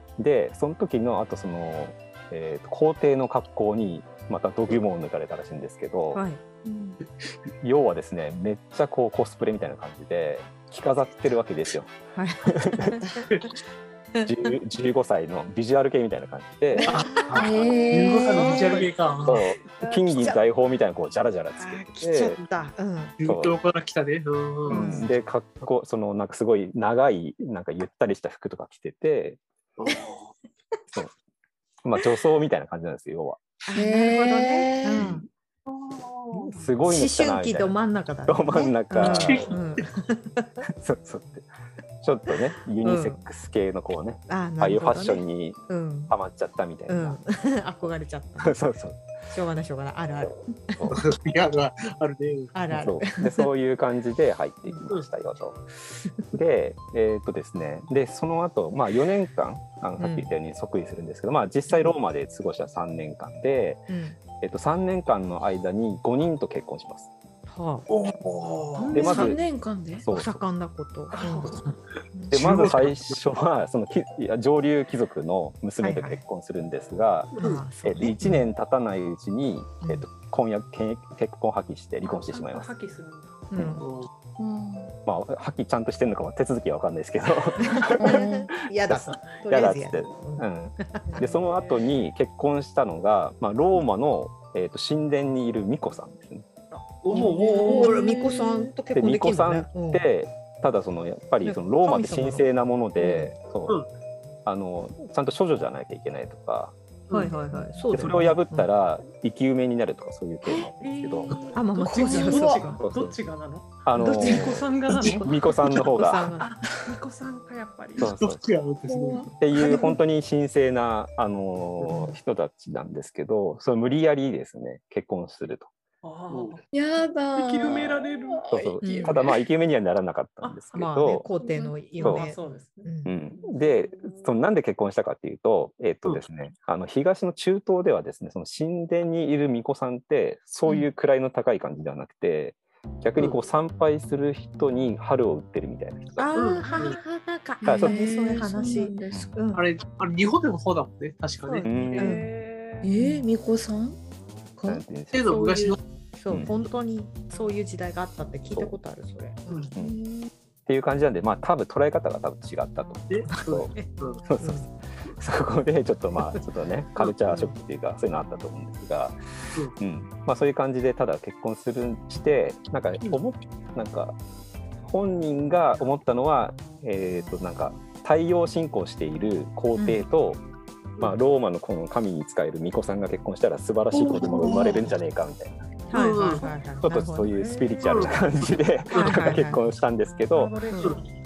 でその時のあとその、えーと皇帝の格好にまた度肝を抜かれたらしいんですけど、はい。要はですねめっちゃこうコスプレみたいな感じで着飾ってるわけですよはい。 10 15歳のビジュアル系みたいな感じで15歳のビジュアルえ系かそう金銀財宝みたいなこうジャラジャラつあーけ来ちゃてっ。た。うん。中東から来たねうんうんで格好そのなんかすごい長いなんかゆったりした服とか着てて、まあ、女装みたいな感じなんですよ要は。あなるほどね。へーうんすご思いの来たな春み期たいどな。真ん中だ、ね。ど真ん中うんうんそうそうってちょっとねユニセックス系のこうね、ああなあいるうフほァッどショね。ンにうん。ハマっちゃったみたいうん、な。 憧れちゃった。 そうそうしょうがないしょうがない。あるある。いやまああるねあるある。そうでそういう感じで入ってきましたよと。 でえーっとですねでその後、まあ4年間あのさっき言ったように即位するんですけど、まあ、実際ローマで過ごした3年間で、うん。えっと、3年間の間に5人と結婚します。はおおーでまず三年間でそあ。うお盛んなこと。でまず最初はそのきいや上流貴族の娘と結婚するんですが、うん、ああ、そえうっと、ね。 1年経たないうちに、うんえっと、婚約けん結婚破棄して離婚してしまいます。破棄するんだ。うん。 うんまあ、破棄ちゃんとしてるのかは手続きは分かんないで すけど、やだ。とりあえずやるやだうんうん、でその後に結婚したのが、まあ、ローマの、えっと、神殿にいる巫女さんですね。おおおおほら巫女さんと結で婚でき巫女るさのんねっ、て、ただそのやっぱりそのローマって神聖なもので、そう、うんあのちゃんと処女じゃなきゃいけないとか、うんはいはいはいそうだでそよねれを破ったら生き埋めになるとかそういうテーマなんですけど、うんあまあまあどっちがそうどっちそうそがうそうどっちがなのあのどっち巫女さんがなの巫巫女さんの方が女さんかやっぱりそうどっちやろうってすごい。っていう本当に神聖なあの人たちなんですけど、それ無理やりですね結婚すると。あやだあー。生き埋められるそうそううんただまあ生き埋めにはならなかったんですけど、まあね皇帝のま嫁あそうですねうんうん、でそのなんで結婚したかっていうと,、えっとですねあの東の中東ではですねその神殿にいる巫女さんってそういう位の高い感じではなくて、逆にこう参拝する人に春を売ってるみたいな人あが、ーうはんははかはいそうねそういう話なんですかうんあれ、あれ日本でもそうだもんね、確かね。うっんなんへえーー、みこさんてかいうんですていかうのは昔の。そう、うん本当にそういう時代があったって聞いたことあるそれうんっていう感じなんでまあ多分捉え方が多分違ったと。で、そううんうんそうそうそこでちょっとまあちょっとねカルチャーショックっていうかそういうのあったと思うんですが、うんまあ、そういう感じでただ結婚するしてなんか思っなんか本人が思ったのは、えー、となんか太陽信仰している皇帝と、まあ、ローマのこの神に仕える巫女さんが結婚したら素晴らしい子供が生まれるんじゃねえかみたいなちはいはいはいはいちょっとそういうスピリチュアルな感じでうんなんか結婚したんですけど